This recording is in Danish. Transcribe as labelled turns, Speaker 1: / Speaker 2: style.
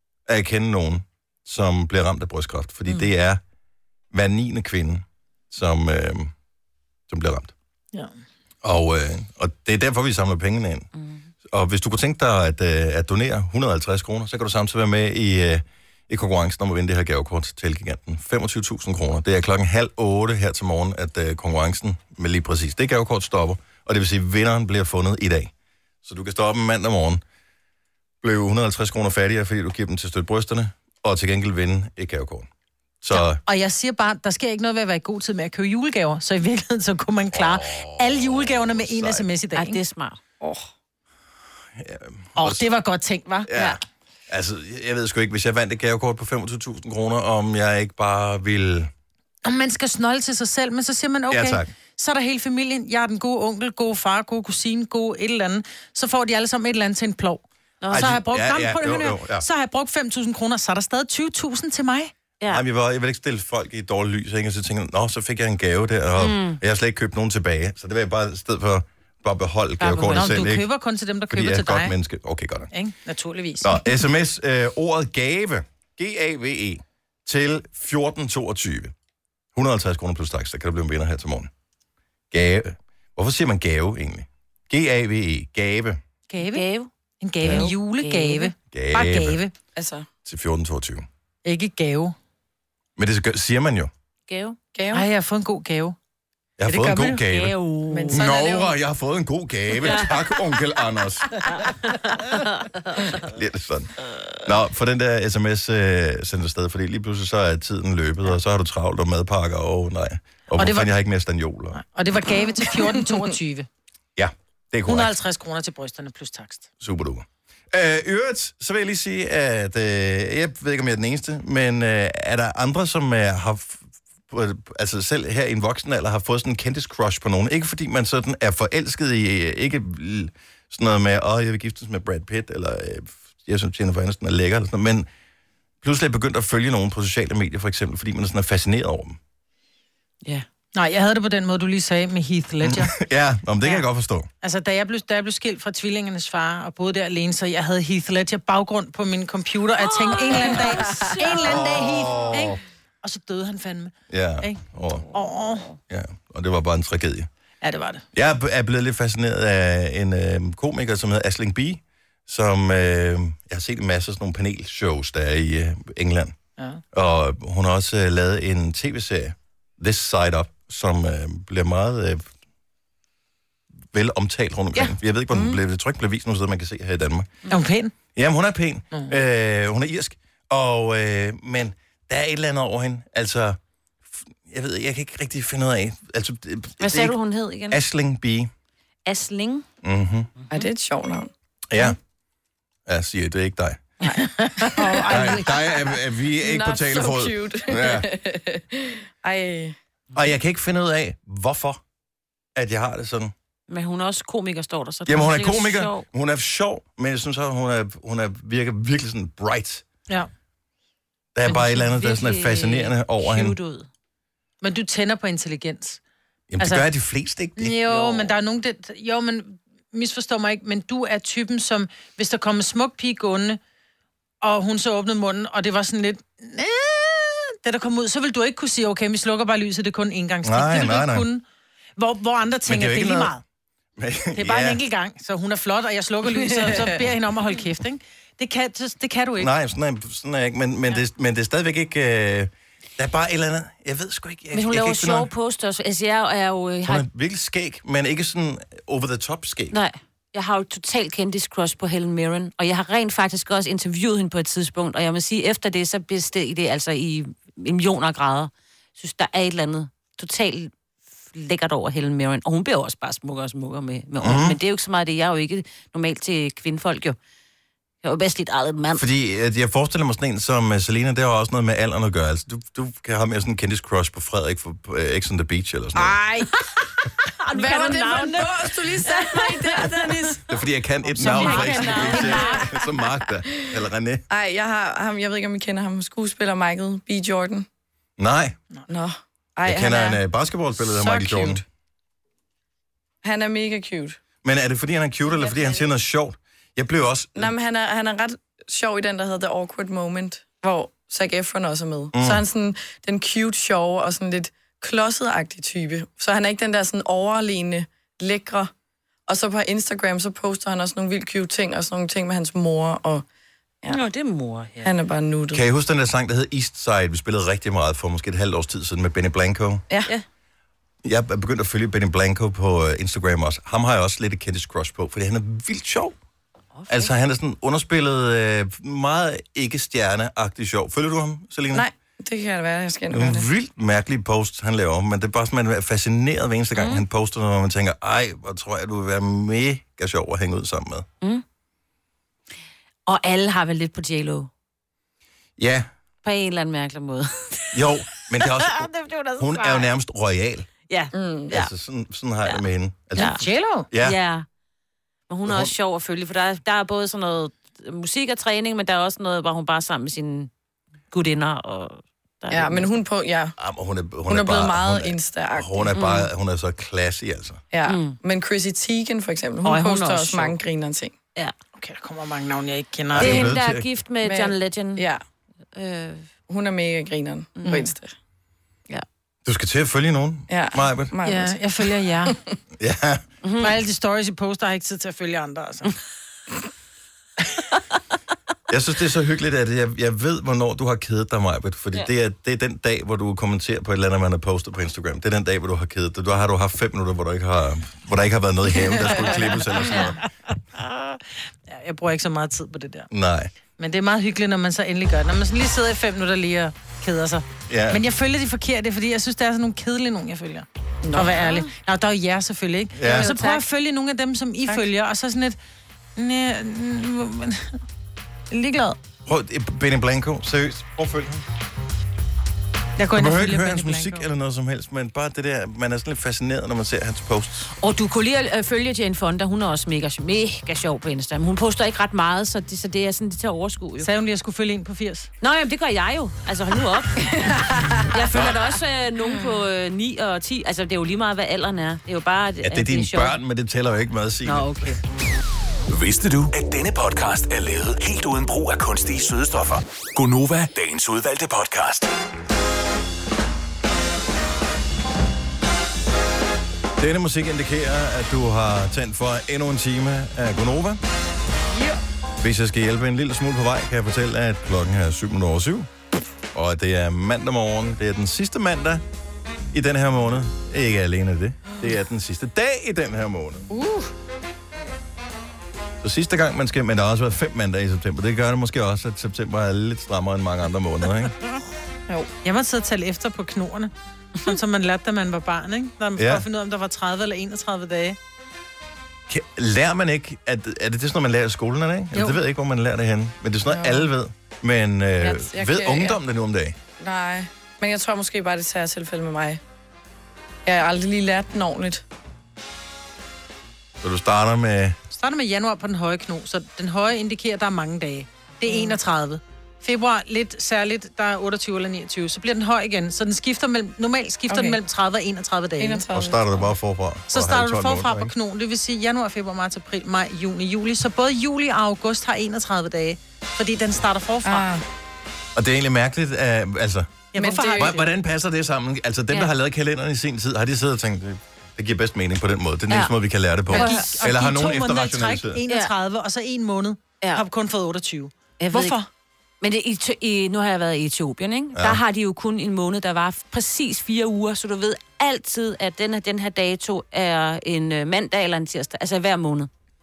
Speaker 1: at kende nogen, som bliver ramt af brystkræft. Fordi mm. det er hver 9. kvinde, som, øh, som bliver ramt.
Speaker 2: Ja.
Speaker 1: Og, øh, og det er derfor, vi samler pengene ind. Mm. Og hvis du kunne tænke dig at, øh, at donere 150 kroner, så kan du samtidig være med i, øh, i konkurrencen om at vinde det her gavekort til Elgiganten. 25.000 kroner. Det er klokken halv otte her til morgen, at øh, konkurrencen med lige præcis det gavekort stopper. Og det vil sige, at vinderen bliver fundet i dag. Så du kan stoppe en mandag morgen, blive 150 kroner fattigere, fordi du giver dem til støt brysterne, og til gengæld vinde et gavekort. Så ja.
Speaker 2: Og jeg siger bare, der sker ikke noget ved at være i god tid med at købe julegaver, så i virkeligheden så kunne man klare oh, alle julegaverne med en sms i dag.
Speaker 3: Ej,
Speaker 2: ikke?
Speaker 3: det er smart.
Speaker 2: Åh, oh, det var godt tænkt, var.
Speaker 1: Ja. Altså, jeg- jeg ved sgu ikke, hvis jeg vandt et gavekort på 25.000 kroner, om jeg ikke bare ville...
Speaker 2: Og man skal snolde til sig selv, men så siger man, okay,
Speaker 1: Ja, tak.
Speaker 2: så er der hele familien, jeg er den gode onkel, gode far, gode kusine, gode et eller andet. Så får de alle sammen et eller andet til en plov. Nå,
Speaker 1: Ej,
Speaker 2: så, har
Speaker 1: de-
Speaker 2: jeg brugt,
Speaker 1: ja,
Speaker 2: ja,
Speaker 1: ja,
Speaker 2: ja,
Speaker 1: jo,
Speaker 2: prøv, jo,
Speaker 1: jo, ja.
Speaker 2: så har jeg brugt 5.000 kroner, så er der stadig 20.000 til mig.
Speaker 1: Ja.
Speaker 3: Ja.
Speaker 1: Jamen, jeg, vil, jeg vil ikke stille folk i et dårligt lys, ikke? og så tænker jeg, nå, så fik jeg en gave der, og mm. jeg har slet ikke købt nogen tilbage. Så det vil jeg bare i stedet for bare beholde
Speaker 2: Nå,
Speaker 1: gavekortet
Speaker 2: men
Speaker 1: selv,
Speaker 2: du
Speaker 1: ikke?
Speaker 2: køber kun til dem, der
Speaker 1: Fordi
Speaker 2: køber
Speaker 1: jeg er
Speaker 2: til
Speaker 1: et godt
Speaker 2: dig.
Speaker 1: menneske. Okay, godt nok.
Speaker 2: Ikke? Naturligvis.
Speaker 1: Nå, sms, øh, ordet gave, G-A-V-E, E. til 1422. 150 kroner plus tax, så kan der blive en vinder her til morgen. Gave. Hvorfor siger man gave egentlig? G-A-V-E, E. gave.
Speaker 2: Gave.
Speaker 3: Gave.
Speaker 2: En gave.
Speaker 1: Ja.
Speaker 2: En julegave.
Speaker 1: Gave.
Speaker 2: Bare gave.
Speaker 4: Altså,
Speaker 1: Til 1422.
Speaker 2: Ikke gave.
Speaker 1: Men det gør- siger man jo.
Speaker 3: Gave.
Speaker 4: gave.
Speaker 2: Ej, jeg har fået en god gave.
Speaker 1: Jeg
Speaker 2: Ja,
Speaker 1: har
Speaker 2: det
Speaker 1: fået
Speaker 2: gør
Speaker 1: en god
Speaker 2: man jo.
Speaker 1: gave.
Speaker 2: Gave. Men sådan er det jo.
Speaker 1: Nora, jeg har fået en god gave.
Speaker 2: Ja.
Speaker 1: Tak, onkel Anders. Lidt sådan. Nå, for den der sms øh, sendt afsted, fordi lige pludselig så er tiden løbet, og så har du travlt og madpakker, og åh, nej. Og, og
Speaker 2: det
Speaker 1: det
Speaker 2: var-
Speaker 1: var... jeg har ikke mere stanioler.
Speaker 2: Og det var gave til 1422.
Speaker 1: Ja, det er korrekt.
Speaker 2: 150 kroner til brysterne plus takst.
Speaker 1: Super duper. Øh, i øvrigt, så vil jeg lige sige, at øh, jeg ved ikke, om jeg er den eneste, men øh, er der andre, som øh, har f- på- altså selv her i en voksen alder, har fået sådan en kendis crush på nogen. Ikke fordi man sådan er forelsket i, øh, ikke l- sådan noget med, åh, jeg vil giftes med Brad Pitt, eller øh, jeg synes, Jennifer Aniston er lækker, eller sådan noget, men pludselig er jeg begyndt at følge nogen på sociale medier, for eksempel, fordi man er sådan er fascineret over dem.
Speaker 2: Ja. Nej, jeg havde det på den måde, du lige sagde med Heath Ledger.
Speaker 1: ja, nå, men det kan jeg godt forstå.
Speaker 2: Altså, da jeg, blev, da jeg blev skilt fra tvillingernes far og boede der alene, så jeg havde Heath Ledger baggrund på min computer, og jeg tænkte, en eller anden dag,
Speaker 5: Åh,
Speaker 2: Ah. en eller anden dag,
Speaker 1: sjovt.
Speaker 2: Heath, ikke? Og så døde han fandme.
Speaker 1: Ja,
Speaker 2: Ikke?
Speaker 1: og,
Speaker 2: Åh,
Speaker 1: ja, og det var bare en tragedie.
Speaker 2: ja, det var det.
Speaker 1: Jeg er- er blevet lidt fascineret af en øh, komiker, som hedder Asling B., som øh, jeg har set en masse af sådan nogle panelshows, der er i øh, England. Ja. Og hun har også øh, lavet en tv-serie, This Side Up, som øh, bliver meget øh, vel omtalt rundt omkring. Ja. Jeg ved ikke, hvor den mm. blev, det tror ikke, blev vist nogen steder, man kan se her i Danmark.
Speaker 2: Er hun pæn?
Speaker 1: Jamen, hun er pæn. Mm. Øh, hun er irsk. Og, øh, men der er et eller andet over hende. Altså, f- jeg ved, jeg kan ikke rigtig finde ud af. Altså, det- det er
Speaker 3: Hvad sagde
Speaker 1: ikke-
Speaker 3: du, hun hed igen?
Speaker 1: Asling B.
Speaker 3: Asling.
Speaker 1: Mm-hmm.
Speaker 4: Ej, det er et sjovt navn.
Speaker 1: Ja. Ja, siger det er ikke dig. Nej, dig er, er vi ikke på
Speaker 4: Not so
Speaker 1: talefod.
Speaker 4: cute.
Speaker 1: ja.
Speaker 4: Ej.
Speaker 1: Og jeg kan ikke finde ud af, hvorfor at jeg har det sådan.
Speaker 3: Men hun er også komiker, står der så.
Speaker 1: Jamen, hun er
Speaker 3: sikkert
Speaker 1: komiker,
Speaker 3: sjov.
Speaker 1: hun er sjov, men jeg synes også, hun, er, hun er, virker virkelig sådan bright.
Speaker 2: Ja.
Speaker 1: Der er
Speaker 2: Men hun
Speaker 1: bare et
Speaker 2: ser
Speaker 1: eller andet, der er sådan
Speaker 2: Altså,
Speaker 1: er
Speaker 2: virkelig
Speaker 1: fascinerende over hende.
Speaker 2: cute ud. Men du tænder på intelligens.
Speaker 1: Jamen,
Speaker 2: Altså-
Speaker 1: det gør de fleste ikke.
Speaker 2: Jo, jo, men der er nogen, der... Jo, men misforstår mig ikke, men du er typen, som... Hvis der kommer smuk pige gående, og hun så åbnede munden, og det var sådan lidt... "Næh", Da der kom ud, så vil du ikke kunne sige, okay, vi slukker bare lyset, det er kun en gang.
Speaker 1: Nej,
Speaker 2: det vil du
Speaker 1: nej,
Speaker 2: ikke
Speaker 1: nej.
Speaker 2: kunne. Hvor, hvor andre tænker, det er, det er lige meget.
Speaker 1: meget.
Speaker 2: Det er bare en enkelt gang, så hun er flot, og jeg slukker lyset, og så beder jeg hende om at holde kæft, ikke? Det kan, det, det kan du ikke.
Speaker 1: Nej, sådan er, sådan er jeg ikke, men, men, det, men det er stadigvæk ikke... Øh, der er bare et eller andet... Jeg ved sgu ikke... Jeg,
Speaker 3: Men hun
Speaker 1: jeg kan
Speaker 3: laver
Speaker 1: ikke finde ud af-
Speaker 3: sjove posters. Altså, jeg er jo... Jeg
Speaker 1: Hun
Speaker 3: har,
Speaker 1: er virkelig skæg, men ikke sådan over the top skæg.
Speaker 3: nej, jeg har jo totalt kendis crush på Helen Mirren, og jeg har rent faktisk også interviewet hende på et tidspunkt, og jeg må sige, efter det, så besteg det altså i millioner af grader. Jeg synes, der er et eller andet totalt lækkert over Helen Mirren, og hun bliver jo også bare smukkere og smukkere med, med årene.
Speaker 1: Mhm.
Speaker 3: men det er jo ikke så meget det. Jeg er jo ikke normalt til kvindefolk, jo. Jeg er jo bedst lidt eget mand.
Speaker 1: Fordi at jeg forestiller mig sådan en som uh, Selena, det har også noget med alderen at gøre. Altså, du, du kan have mere sådan en kendis crush på Frederik fra uh, X on the Beach eller sådan
Speaker 4: Ej.
Speaker 1: noget.
Speaker 4: Hvad
Speaker 2: kan
Speaker 4: var
Speaker 2: du
Speaker 4: det for en
Speaker 2: navnet?
Speaker 4: bås, du lige satte mig i der, Dennis?
Speaker 1: Det er fordi, jeg kan et
Speaker 4: Så
Speaker 1: navn
Speaker 4: Mark
Speaker 1: fra X on the
Speaker 4: er
Speaker 1: Beach. ja. Så Mark da. Eller René.
Speaker 4: Ej, jeg har ham, jeg ved ikke, om I kender ham, skuespiller Michael B. Jordan.
Speaker 1: Nej,
Speaker 4: Nå. Ej,
Speaker 1: jeg kender
Speaker 4: han,
Speaker 1: en
Speaker 4: er,
Speaker 1: uh, basketballspiller, der
Speaker 4: så
Speaker 1: hedder Michael Jordan.
Speaker 4: cute. han er mega cute.
Speaker 1: Men er det fordi, han er cute, eller fordi han siger noget sjovt? Jeg blev også...
Speaker 4: Nå, men han er, han er ret sjov i den, der hedder The Awkward Moment, hvor Zac Efron også er med. Mm. Så er han sådan den cute, sjove og sådan lidt klodset type. Så han er ikke den der sådan overlegne, lækre. Og så på Instagram, så poster han også nogle vildt cute ting, og sådan nogle ting med hans mor, og
Speaker 3: Ja. Nå, det er mor, ja.
Speaker 4: han er bare nuttet.
Speaker 1: Kan I huske den der sang, der hed East Side? Vi spillede rigtig meget for måske et halvt års tid siden med Benny Blanco.
Speaker 4: Ja.
Speaker 3: ja.
Speaker 1: Jeg er begyndt at følge Benny Blanco på øh, Instagram også. Ham har jeg også lidt et kendis crush på, fordi han er vildt sjov. Okay. Altså, han er sådan underspillet øh, meget ikke stjerneagtig sjov. Følger du ham, Selina?
Speaker 4: Nej, det kan det være, jeg skal ind og
Speaker 1: Det
Speaker 4: gøre
Speaker 1: er Nogle
Speaker 4: det.
Speaker 1: vildt mærkelige posts, han laver, men det er bare sådan, man er fascineret hver eneste gang, mm. han poster noget, og man tænker, ej, hvor tror jeg, du vil være mega sjov at hænge ud sammen med.
Speaker 3: Og alle har vel lidt på JLo.
Speaker 1: Ja,
Speaker 3: På en eller anden mærkelig måde.
Speaker 1: jo, men det er også,
Speaker 3: Det blev da så
Speaker 1: hun er jo
Speaker 3: sejt.
Speaker 1: nærmest royal.
Speaker 3: Ja. Mm,
Speaker 1: Ja. Altså, sådan, sådan har jeg det med hende. Altså,
Speaker 2: Jello?
Speaker 1: Ja.
Speaker 3: ja. Men hun er også sjov at følge, for der er, der er både sådan noget musik og træning, men der er også noget, hvor hun bare er sammen med sine gudinder. Og der er
Speaker 4: Ja,
Speaker 3: lidt
Speaker 4: men
Speaker 3: mere.
Speaker 4: hun på, ja.
Speaker 1: Jamen, hun er, hun
Speaker 4: Hun er blevet
Speaker 1: bare,
Speaker 4: meget
Speaker 1: hun er,
Speaker 4: insta-agtig.
Speaker 1: Hun er bare, hun er så classy, altså.
Speaker 4: Ja, mm. men Chrissy Teigen for eksempel, hun
Speaker 2: Øj,
Speaker 4: Øj,
Speaker 2: hun er
Speaker 4: poster hun også,
Speaker 2: også
Speaker 4: også
Speaker 2: sjov. Mm.
Speaker 4: mange grinerende ting.
Speaker 3: Ja.
Speaker 2: Okay, der kommer mange navne, jeg ikke kender.
Speaker 1: Det er
Speaker 3: hende, der er gift med John Legend.
Speaker 4: Ja.
Speaker 3: Øh,
Speaker 4: hun er mega grineren mm. på Insta.
Speaker 1: Du skal til at følge nogen,
Speaker 4: Ja.
Speaker 1: Majbet.
Speaker 2: Ja, jeg følger jer.
Speaker 1: Ja.
Speaker 2: Mm-hmm. Og alle de stories, I poster, har jeg ikke tid til at følge andre, altså.
Speaker 1: Jeg synes, det er så hyggeligt, at jeg, jeg ved, hvornår du har kedet dig, Majbert, fordi
Speaker 5: Ja.
Speaker 1: ja. det, er, det er den dag, hvor du kommenterer på et eller andet, man har postet på Instagram. Det er den dag, hvor du har kedet dig. Du har, du har haft fem minutter, hvor, du ikke har, hvor der ikke har været noget i haven, der skulle klippes eller sådan noget.
Speaker 2: Ja, jeg bruger ikke så meget tid på det der.
Speaker 1: Nej.
Speaker 2: Men det er meget hyggeligt, når man så endelig gør det. Når man sådan lige sidder i fem minutter lige og keder sig.
Speaker 1: Ja.
Speaker 2: Men jeg følger de forkerte, fordi jeg synes, der er sådan nogle kedelige nogen, jeg følger. Nå. Og være ærlig. Nå, der er jo jer selvfølgelig, ikke?
Speaker 1: Ja.
Speaker 2: Og så
Speaker 1: Jo,
Speaker 2: prøver jeg at
Speaker 1: tak.
Speaker 2: følge nogle af dem, som I tak. følger, og så sådan et... Næ, n- ligeglad.
Speaker 1: Prøv, eh, Benny Blanco, seriøst, prøv at følge ham.
Speaker 2: Jeg går
Speaker 1: du
Speaker 2: ind og
Speaker 1: behøver ikke
Speaker 2: følger
Speaker 1: høre
Speaker 2: Benny
Speaker 1: hans
Speaker 2: Blanco.
Speaker 1: musik eller noget som helst, men bare det der, man er sådan lidt fascineret, når man ser hans posts.
Speaker 3: Og du kunne lige at øh, følge Jane Fonda, hun er også mega, mega sjov på Insta. Men hun poster ikke ret meget, så det, så det er sådan, det tager overskue jo.
Speaker 2: Sagde hun lige, at jeg skulle følge en på 80?
Speaker 3: Nå, jamen, det gør jeg jo. Altså, hold nu op. jeg følger da også øh, nogen på øh, 9 og 10. Altså, det er jo lige meget, hvad alderen er. Det er jo bare, at,
Speaker 1: Ja, det er dine børn, men det tæller jo ikke meget, Signe.
Speaker 3: Nå, okay.
Speaker 6: Vidste du, at denne podcast er lavet helt uden brug af kunstige sødestoffer? Gonova, dagens udvalgte podcast.
Speaker 1: Denne musik indikerer, at du har tændt for endnu en time af Gonova. Yeah. Hvis jeg skal hjælpe en lille smule på vej, kan jeg fortælle, at klokken er 7 over 7. Og det er mandag morgen. Det er den sidste mandag i den her måned. Ikke alene det. Det er den sidste dag i den her måned.
Speaker 2: Uh.
Speaker 1: Så sidste gang man skal, men der har også været fem mandage i september. Det gør det måske også, at september er lidt strammere end mange andre måneder, ikke?
Speaker 2: Jo. Jeg måtte sidde og tale efter på knorene. Sådan som man lærte, da man var barn, ikke? Der man
Speaker 1: Ja.
Speaker 2: ja. finde ud af, om der var 30 eller 31 dage.
Speaker 1: Kan- Lærer man ikke, at, er det, det er sådan noget, man lærer i skolen, er det ikke? Eller,
Speaker 2: Jo.
Speaker 1: det ved jeg ikke, hvor man lærer det henne. Men det er sådan noget, alle ved. Men øh,
Speaker 4: Jeg- jeg
Speaker 1: ved
Speaker 4: kan-
Speaker 1: ungdommen det nu om dagen?
Speaker 4: Nej, men jeg tror måske bare, det tager tilfælde med mig. Jeg har aldrig lige lært den ordentligt.
Speaker 1: Mm. Så du starter med...
Speaker 2: Starter med januar på den høje kno, så den høje indikerer, at der er mange dage. Det er 31. Februar lidt særligt, der er 28 eller 29. Så bliver den høj igen, så den skifter mellem, normalt skifter okay.
Speaker 4: Okay.
Speaker 2: den mellem 30 og 31 dage.
Speaker 4: 31.
Speaker 1: Og starter du bare forfra.
Speaker 2: Øh. Så
Speaker 1: og
Speaker 2: starter
Speaker 1: halv
Speaker 2: du
Speaker 1: tolv
Speaker 2: forfra
Speaker 1: måneder,
Speaker 2: på
Speaker 1: ikke?
Speaker 2: knogen, det vil sige januar, februar, marts, april, maj, juni, juli. Så både juli og august har 31 dage, fordi den starter forfra. Ah.
Speaker 1: Og det er egentlig mærkeligt, at, altså...
Speaker 2: Ja, men hvorfor det- har de
Speaker 1: det...
Speaker 2: det?
Speaker 1: Hvordan passer det sammen? Altså dem,
Speaker 2: Ja.
Speaker 1: der har lavet kalenderen i sin tid, har de siddet og tænkt, det, det giver bedst mening på den måde. Det er den
Speaker 2: Ja.
Speaker 1: eneste måde, vi kan lære det på.
Speaker 2: Og de- og
Speaker 1: Eller har
Speaker 2: de to
Speaker 1: nogen
Speaker 2: måneder i træk,
Speaker 1: efterrationaliseret?
Speaker 2: 31, og så en måned ja. har kun fået 28.
Speaker 3: Jeg ved
Speaker 2: Hvorfor?
Speaker 3: Ikke. Men det, i, Ethi- i, nu har jeg været i Etiopien, ikke?
Speaker 2: Ja.
Speaker 3: Ja. Der har de jo kun en måned, der var f- præcis fire uger, så du ved altid, at den her, den her dato er en øh, mandag eller en tirsdag, altså hver måned.